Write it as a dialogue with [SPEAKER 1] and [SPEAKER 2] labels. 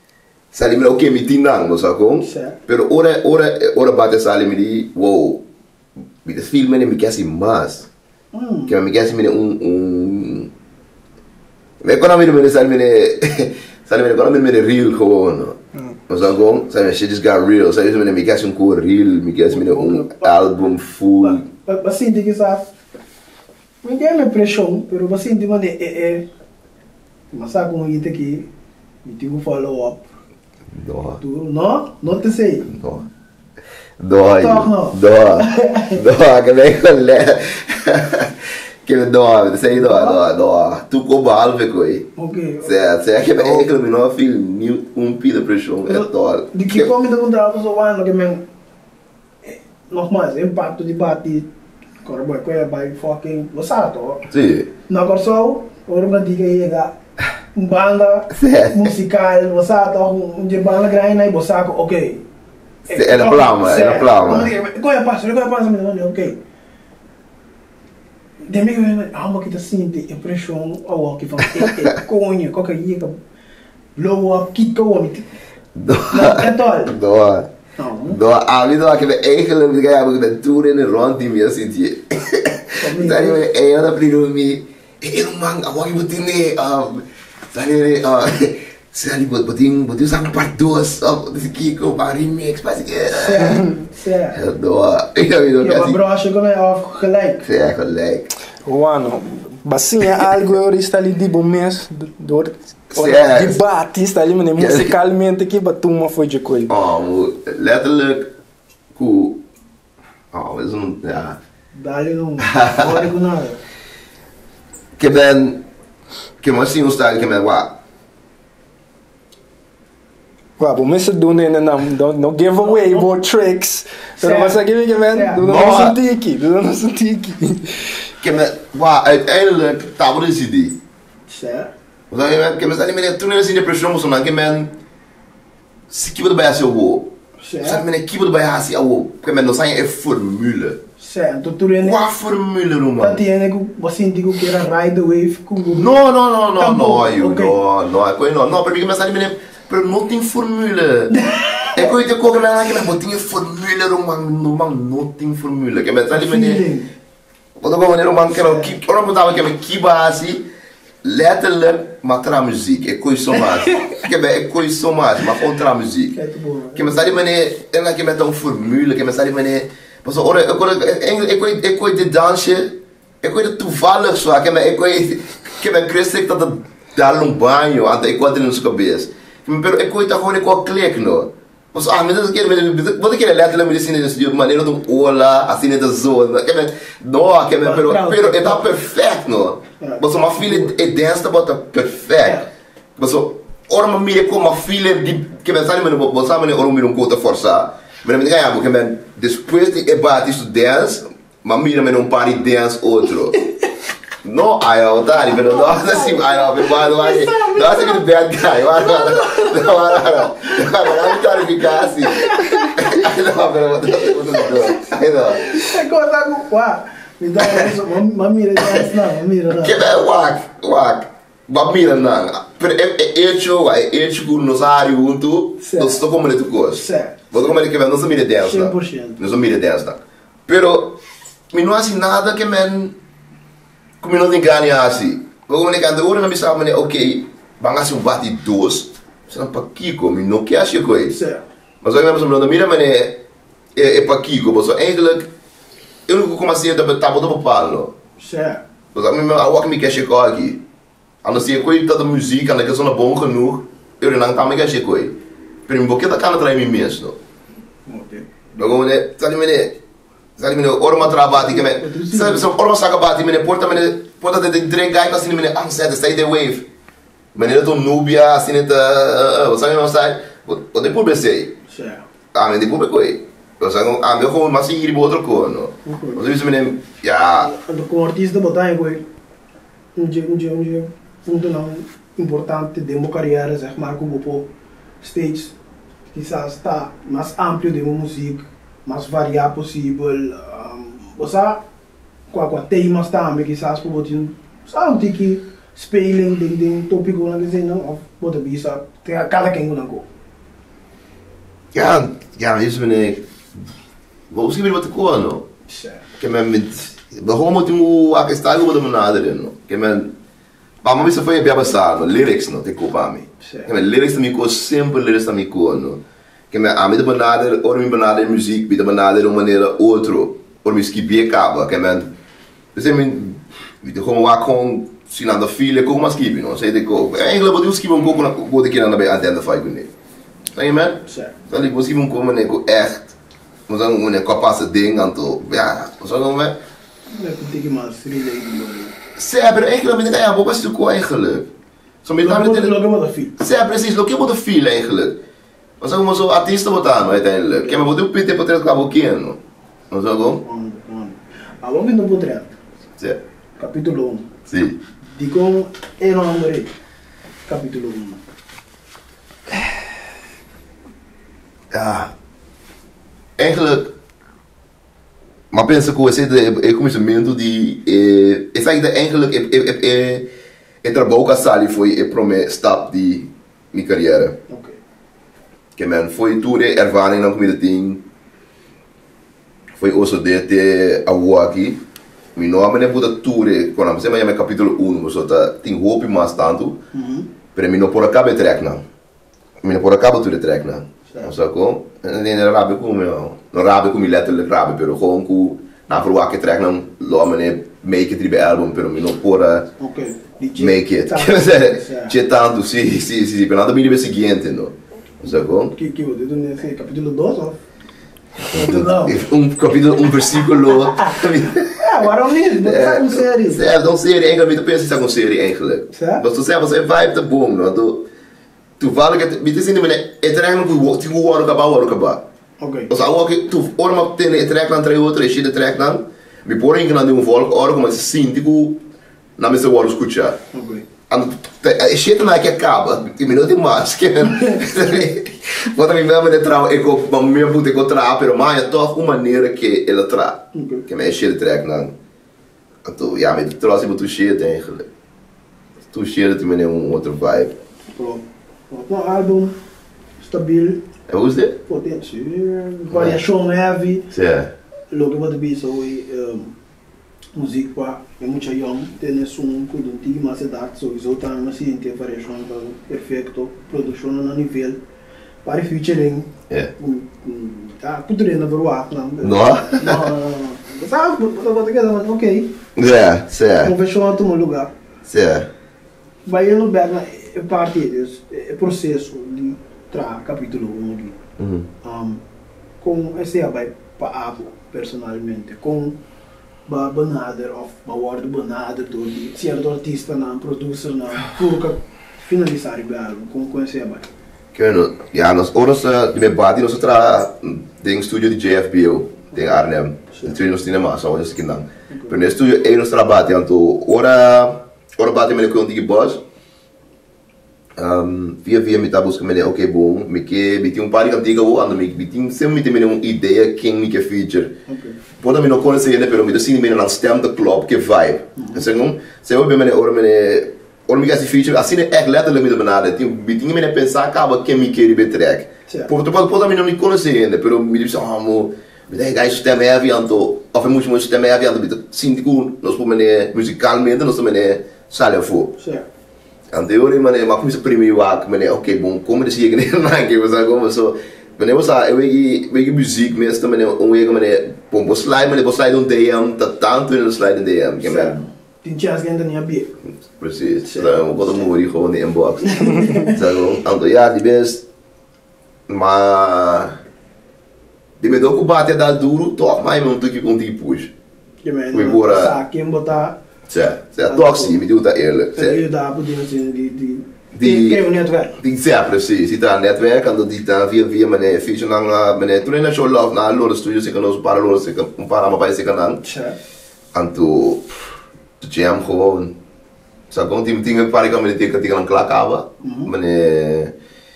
[SPEAKER 1] Sali me ok mi tinang no sako.
[SPEAKER 2] Certo.
[SPEAKER 1] Pero ora ora ora bate sali me di wow. Mi de film me mi quasi mas.
[SPEAKER 2] Hum.
[SPEAKER 1] Que mi quasi me un un Me kono mi me sali me sali me kono me real gewoon. No sako, sali me shit just got real. Sali me mi quasi un cool real, mi quasi me un album full.
[SPEAKER 2] Assim, de que sabe. Ninguém me pressão, pero maneira é é. Mas sabe como isso aqui? Me tive follow up.
[SPEAKER 1] No.
[SPEAKER 2] Não? Não te sei.
[SPEAKER 1] No. Doa,
[SPEAKER 2] Toch nog?
[SPEAKER 1] doa, doa, que vem com le. Que me doa, você aí doa, doa, doa. Tu com balve coi.
[SPEAKER 2] Ok.
[SPEAKER 1] Certo, certo, que vem que me não filho, new um pida pressão é tol.
[SPEAKER 2] De que como eu encontrava o ano que men nogmaals impacto di bati kor boy ko ya by fucking wasato
[SPEAKER 1] Sim.
[SPEAKER 2] na kor so or ba di kay ga banda
[SPEAKER 1] Certo.
[SPEAKER 2] musical wasato un je banda grind na bosako okay
[SPEAKER 1] Sì, è la plama, la plama.
[SPEAKER 2] ko ya passo ko ya passo me no okay de me que ah mo kita sinti impressão ao que van conha ko ka yiga blow up kit ko mi
[SPEAKER 1] Doa,
[SPEAKER 2] é tol
[SPEAKER 1] doa.
[SPEAKER 2] não
[SPEAKER 1] Doa, a mim doa que vem eigenlijk me ga ik ben toer in een rond die meer zit hier. Tadi me eh ora priru mi eh rumang awak ibu tini um tadi uh Sali buat buatin buatin sang part 2 of the Kiko Bar remix pas que
[SPEAKER 2] Certo, certo.
[SPEAKER 1] doa. Eu me
[SPEAKER 2] E
[SPEAKER 1] dou
[SPEAKER 2] uma
[SPEAKER 1] assim.
[SPEAKER 2] brocha quando é off gelijk.
[SPEAKER 1] É, colega.
[SPEAKER 3] Juano, basinha algo eu está ali de bom mês, do
[SPEAKER 1] Certo.
[SPEAKER 3] debate está ali, mas musicalmente que batuma foi de coisa.
[SPEAKER 1] Oh, mo- letterlijk ku Oh.
[SPEAKER 2] Dali não. Olha com nada.
[SPEAKER 1] Que ben que mas sim um style que ben wa.
[SPEAKER 3] Mês doen in en dan no giveaway more tricks. Pero
[SPEAKER 2] Certo.
[SPEAKER 3] mas aqui que vem,
[SPEAKER 2] Certo.
[SPEAKER 3] do não
[SPEAKER 1] Boa.
[SPEAKER 3] sentir aqui, do não sentir aqui.
[SPEAKER 1] Que ben wa uiteindelijk tabu de CD.
[SPEAKER 2] Certo.
[SPEAKER 1] Want dan que men ali men toen is in de pressure moest dan que men se kibo bij as wo. Sabe
[SPEAKER 2] Certo.
[SPEAKER 1] men kibo bij as ya wo. Que men não sai é formule.
[SPEAKER 2] Certo. Tu rende.
[SPEAKER 1] Qua formule Roma.
[SPEAKER 2] Tá tiene que você digo que era ride the wave com o
[SPEAKER 1] No, no, no, no,
[SPEAKER 2] Tampoco,
[SPEAKER 1] no, you,
[SPEAKER 2] ok.
[SPEAKER 1] no, no, é coisa não, não, para mim que mas ali men pero não tem formule. É coisa que coisa men que men botinha formule Roma, não man não tem formule. Que men ali men
[SPEAKER 2] feeling.
[SPEAKER 1] Wat ook wanneer man kan keep, orang moet que me kiba assim, letterlijk maar tra muziek. Ik kooi zo maar. Ik heb ik kooi zo maar, maar gewoon tra muziek.
[SPEAKER 2] Kijk boa.
[SPEAKER 1] Que me sabe mané, en dat je met een formule, que me sabe mané. Pas ora, ik hoor ik ik kooi ik kooi dit dansje. Ik kooi het toevallig zo, que me ik kooi que me cresce dat het daar um banho, até ik quadro nos cabeça. Pero kooi dat gewoon wou klik no. Mas ah, mas eu quero ver, vou ter que ler lá me disse nesse de maneira do olá, assim da zona. Que me, no, que me, pero pero está perfeito, no. Mas uma filha é dessa, bota perfeito. Mas ora uma mira com uma filha de que me sabe, mas você sabe, ora mira um conta forçar. Mas me diga, porque me depois de ebate isso dance, uma mira me não pare dance outro. No, I owe that, even though não the same, I know, but by the way, that's even a bad guy. No, não no, no, no, I'm não to be gassy. I não but what is good? não
[SPEAKER 2] know. I go back, não Me dá uma mira, não, mira, não.
[SPEAKER 1] não é wack, wack. Bamira não. Eu chego, eu não no Zário,
[SPEAKER 2] tu,
[SPEAKER 1] eu estou não medo de coisa.
[SPEAKER 2] Certo.
[SPEAKER 1] não tomar ele que vem, não sou mira 10, não.
[SPEAKER 2] 100%.
[SPEAKER 1] Não sou mira 10, não. Pero, me não assim nada que não community Ghaniasi. Kung muna ka doon na misama niya, okay, banga sumbati dos, sa nang pakiko, minokya siya ko
[SPEAKER 2] eh.
[SPEAKER 1] Mas ako naman sa mga mira man eh, é pakiko, mas eigenlijk, eu não comecei a tapo do papalo.
[SPEAKER 2] Certo.
[SPEAKER 1] Mas a minha awak me quer chegar aqui. A não ser coisa da música, na questão bom canu, eu não tava me quer chegar. Primeiro, porque tá cara atrás de mim mesmo.
[SPEAKER 2] Ok.
[SPEAKER 1] Logo, né, sabe, né, zani mine orma tra bati keme sabe so orma saka bati mine porta mine porta de dreng guy kasi mine am ah, sad stay the wave. Mine de nubia eh, eh, eh, assim de o sabe não sai o de pulbe
[SPEAKER 2] sei.
[SPEAKER 1] Ah mine de pulbe coi o sabe ah meu como mas ir outro corno
[SPEAKER 2] o
[SPEAKER 1] de isso mine ya.
[SPEAKER 2] Do com artista botar coi um dia um dia um dia. Funcional importante de uma carreira zeh marco grupo stage quizás está mais amplio de uma música mas variar possível. Um, você com com temas também que sabe por um sabe que spelling ding ding tópico na que sei não of bota a cada quem não go.
[SPEAKER 1] já ja, isso ben ik. Wat misschien wat te koen
[SPEAKER 2] no.
[SPEAKER 1] Que men met waarom moet mu a que está algo de nadere no. Que men Pama mi se foi bem passado, lyrics não te
[SPEAKER 2] culpa
[SPEAKER 1] a mim. Lyrics também com sempre lyrics também com não. que a mesma maneira, ou me muziek, em música, om maneira outro, ou me skipie caba, que men, você me vite como a com sinando filha como mas skipi, não sei de kom, en ik inglês wat pouco na pode que kinderen identify com ele. Man?
[SPEAKER 2] Certo.
[SPEAKER 1] dat ali, ik wil echt. Mas não uma capaz de ding toe Ja, we não we, maar, eigenlijk een eigen, wat is het ook eigenlijk? Zo met name
[SPEAKER 2] de...
[SPEAKER 1] Ze hebben precies, wat de feel eigenlijk. Mas como sou artista botano, é ele. Que me botou pite por três caboquinho. Não sei
[SPEAKER 2] como? A longa não vou direto.
[SPEAKER 1] Sim.
[SPEAKER 2] Capítulo 1.
[SPEAKER 1] Sim.
[SPEAKER 2] De como eu não morri. Capítulo 1.
[SPEAKER 1] Ah. Eigenlijk, maar pensa que esse é o começamento de. É, essa ainda eigenlijk é, é, é, é, é trabalho que a Sally foi o eh, primeiro eh, stap de minha carreira que men foi tur det erfaring na comida ting foi osso de te a aqui mi nome mhm. ne puta ture quando você vai capítulo 1 mas tá tem hope mais tanto para mim não por acabar trek não mi não por acabar ture trek não
[SPEAKER 2] não
[SPEAKER 1] sacou nem era rabe com meu não rabe com milhete le rabe pero com com na rua que trek não lo mene make it ribe album pero mi não por
[SPEAKER 2] okay
[SPEAKER 1] make it. Quer dizer tanto sim sim sim pelo lado me seguinte não
[SPEAKER 2] que, que o dedo capítulo 2, ó.
[SPEAKER 1] um capítulo, um versículo.
[SPEAKER 2] É, agora é eu li, não sei isso.
[SPEAKER 1] é. Não sei se é, mas eu penso que é
[SPEAKER 2] um
[SPEAKER 1] série, eigenlijk. Mas tu sabes, é vibe da bom, não? Tu, tu fala que, me diz ainda, é treino que o tipo o ano acabar, o ano acabar.
[SPEAKER 2] Ok.
[SPEAKER 1] Mas a hora que tu, ora, mas tem, é treino lá, treino outro, é cheio de treino lá. Me porém que não tem um volk, ora, como é que se sente,
[SPEAKER 2] tipo,
[SPEAKER 1] não me o ano escutar. Skiten näkee kaaba, minuutin maasken. Wat mi wel met trouw, ik hoop, maar meer moet ik wat traa, pero maar je toch, hoe manier ke ele
[SPEAKER 2] traa.
[SPEAKER 1] Ke me shit trek nan. Anto, ja, met trouw se moet shit eigenlijk. Tu shit te mene um outro vibe.
[SPEAKER 2] Pronto. Um álbum stabiel.
[SPEAKER 1] En hoe is dit?
[SPEAKER 2] Potente. Variação leve. Sim. Logo wat biso, ehm a mucha yom tene sun ku du ti de se dat so izo ta ma si inte pare o efeito produção no nível para pare
[SPEAKER 1] featuring
[SPEAKER 2] é. Ah, ta putre na verwaat na
[SPEAKER 1] né?
[SPEAKER 2] no não sa puta puta que da ok.
[SPEAKER 1] É certo
[SPEAKER 2] convenção tu no lugar.
[SPEAKER 1] Certo
[SPEAKER 2] eu não bag na é parte des é, é processo de tra capítulo 1 um, com esse abai para personalmente com banader of ba word banader do certo artista na producer na purka finalizar o álbum com esse vai.
[SPEAKER 1] Kunnen, ja, nós horas uh, de mijn body nós tra ding studio de JFBO. tem Arnhem. Nós tínhamos mais, só que não. Pero nesse estúdio eu nós trabalhamos, então, ora, ora bate me com o Digi Boss. Um, via via me tá buscando me ok bom, me que me tinha um par de cantiga o ano, me me tinha sempre me tinha uma ideia quem me que feature.
[SPEAKER 2] Ok.
[SPEAKER 1] Pode me não conhecer ainda, pero me dá sim me não stem do club que vibe. Então, se eu bem me ora me ora me que esse feature assim é letterlijk me benade. Tinha me tinha me pensar acaba quem me quer betrek.
[SPEAKER 2] Certo.
[SPEAKER 1] Pode pode pode me não me conhecer ainda, pero me diz ah mo me dá gás stem é aviando, of é muito muito stem é aviando, me sindico, nós por me musicalmente nós também sale for.
[SPEAKER 2] Certo.
[SPEAKER 1] Anterior mane ma kuma primi wa mane okay bom como de sigue nem na que você como so mane você eu vejo vejo música mesmo mane um vejo mane bom bom slide mane bom slide um DM tá tanto no slide um DM que
[SPEAKER 2] Certo.
[SPEAKER 1] man
[SPEAKER 2] Tem chance que ainda nem havia.
[SPEAKER 1] precies
[SPEAKER 2] Sim.
[SPEAKER 1] então quando morri gewoon de inbox so anto ja die best maar die me ook bate da duro toch maar me um tuk com die push
[SPEAKER 2] men,
[SPEAKER 1] Foi embora.
[SPEAKER 2] sa quem botar,
[SPEAKER 1] Cioè, cioè, toxi, mi dico da eerlijk.
[SPEAKER 2] se
[SPEAKER 1] Cioè,
[SPEAKER 2] ele dá por dentro assim de de
[SPEAKER 1] Die-
[SPEAKER 2] que é o netwerk.
[SPEAKER 1] Die, ja, precies. Die daar netwerk en dat die daar via via meneer Fischer lang uh, meneer toen in een show love na lore studio zich een paar lore zich een paar maar bij zich aan
[SPEAKER 2] Certo.
[SPEAKER 1] en toen toen jam gewoon zo gewoon die dingen een paar keer met die tegen een klak hebben
[SPEAKER 2] Mhm.
[SPEAKER 1] meneer